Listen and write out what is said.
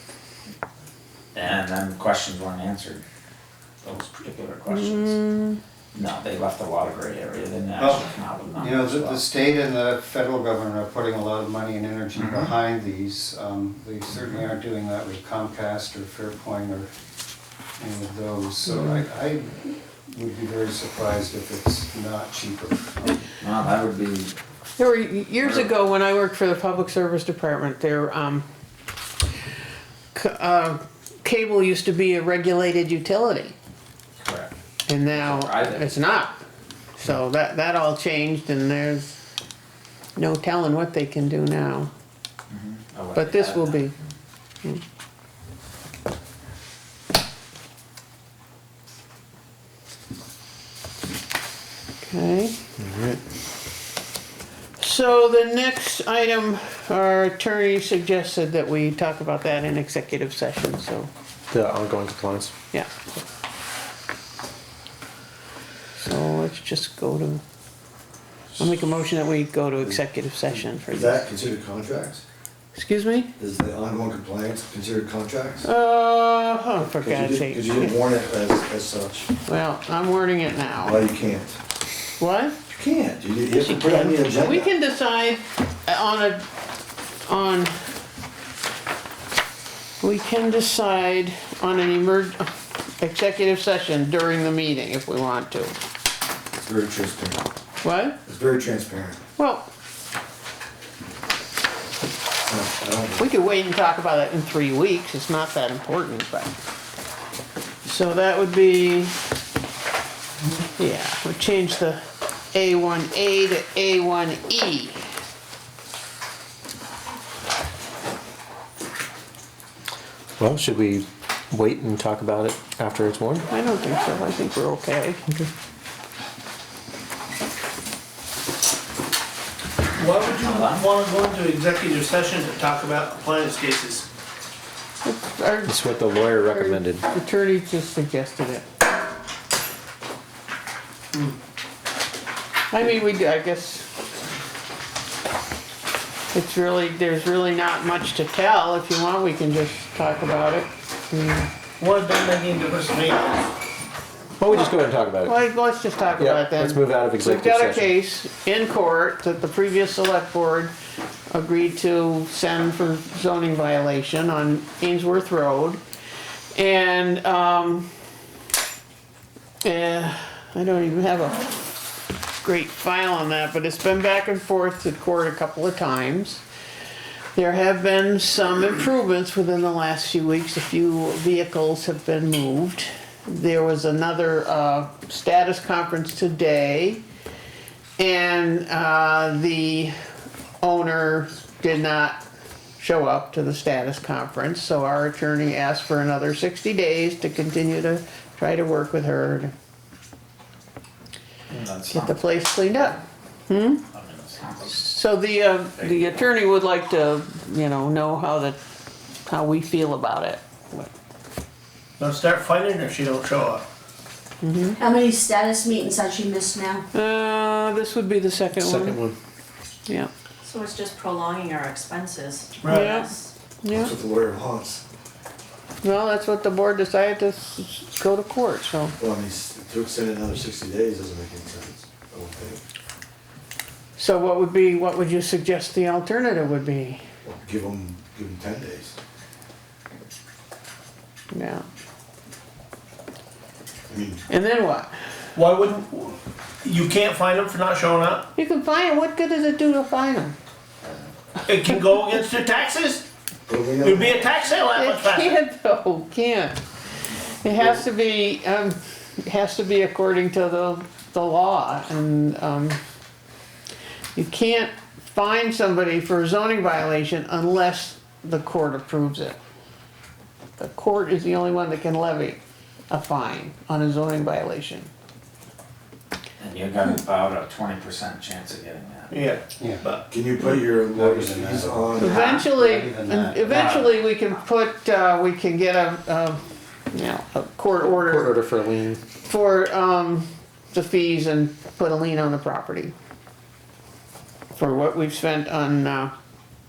And then questions weren't answered, those particular questions. No, they left a lot of gray area, they didn't actually come out with You know, the, the numbers, state and the federal government are putting a lot of money and energy behind these. Um, They certainly aren't doing that with Comcast or Fairpoint or any of those, so I, I would be very surprised if it's not cheaper. but, no, that would be, There were, years ago, when I worked for the Public Service Department, there, um, c- uh, cable used to be a regulated utility, correct. and now Private. it's not. So that, that all changed, and there's no telling what they can do now, I would but this add will that. be. Okay. Alright, So the next item, our attorney suggested that we talk about that in executive session, so, the ongoing compliance. yeah. So let's just go to, I'll make a motion that we go to executive session for Is this. that considered contracts? Excuse me? Is the ongoing compliance considered contracts? Uh, oh, for 'Cause you God's did- sake. Cause you didn't warn it as, as such. Well, I'm wording it Well, now. you can't. What? You can't. You, you Yes, have to you put it on the can. agenda. We can decide uh, on a, on, we can decide on an emerg, executive session during the meeting if we want to. It's very transparent. What? It's very transparent. Well, No, I don't, we could wait and talk about it in three weeks, it's not that important, but. So that would be, yeah, we'll change the A1A to E. A1E. Well, should we wait and talk about it after it's warned? I don't think so, I think we're okay. Why would you Hello? want to go into executive session to talk about appliance cases? Our It's what the lawyer recommended. Attorney just suggested it. Hmm. I mean, we, I guess. It's really, there's really not much to tell. If you want, we can just talk about it. What does that mean to us, man? Why don't we just go ahead and talk about it? Well, let's just talk Yeah, about it then. let's move out of executive We've got a session. case in court that the previous select board agreed to send for zoning violation on Ainsworth Road. And, um, eh, I don't even have a great file on that, but it's been back and forth to court a couple of times. There have been some improvements within the last few weeks. A few vehicles have been moved. There was another uh, status conference today, and uh, the owner did not show up to the status conference, so our attorney asked for another 60 days to continue to try to work with her to That's get not, the place cleaned up. I mean, that's not, So the, uh, the attorney would like to, you know, know how the, how we feel about it. They'll start fighting if she don't show up. How many status meetings has she missed now? Uh, this would be the second Second one. one. Yeah, So it's just prolonging our expenses. Right. Yeah. Yes. yeah. that's what the lawyer wants. Well, that's what the board decided to s- s- go to court, so. Well, I mean, s- to extend it another sixty days doesn't make any sense, I don't think. So what would be, what would you suggest the alternative would be? Well, give them, give them ten days. Yeah. I mean, And then what? Why wouldn't, you can't find them for not showing up? You can fine 'em. What good does it do to fine them? It can go against your taxes. but we There'd know, be a tax sale that It much faster. can't though, can't. It has to be, um, it has to be according to the, the law and, um, you can't fine somebody for a zoning violation unless the court approves it. The court is the only one that can levy a fine on a zoning violation. and you got about a twenty percent chance of getting that. Yeah, Yeah. but can you put your lawyer's Not even fees that. on? Eventually, Not even that. eventually we can put, uh, we can get a, a, you know, a court order. Court order for a lien. for um, the fees and put a lien on the property. For what we've spent on uh,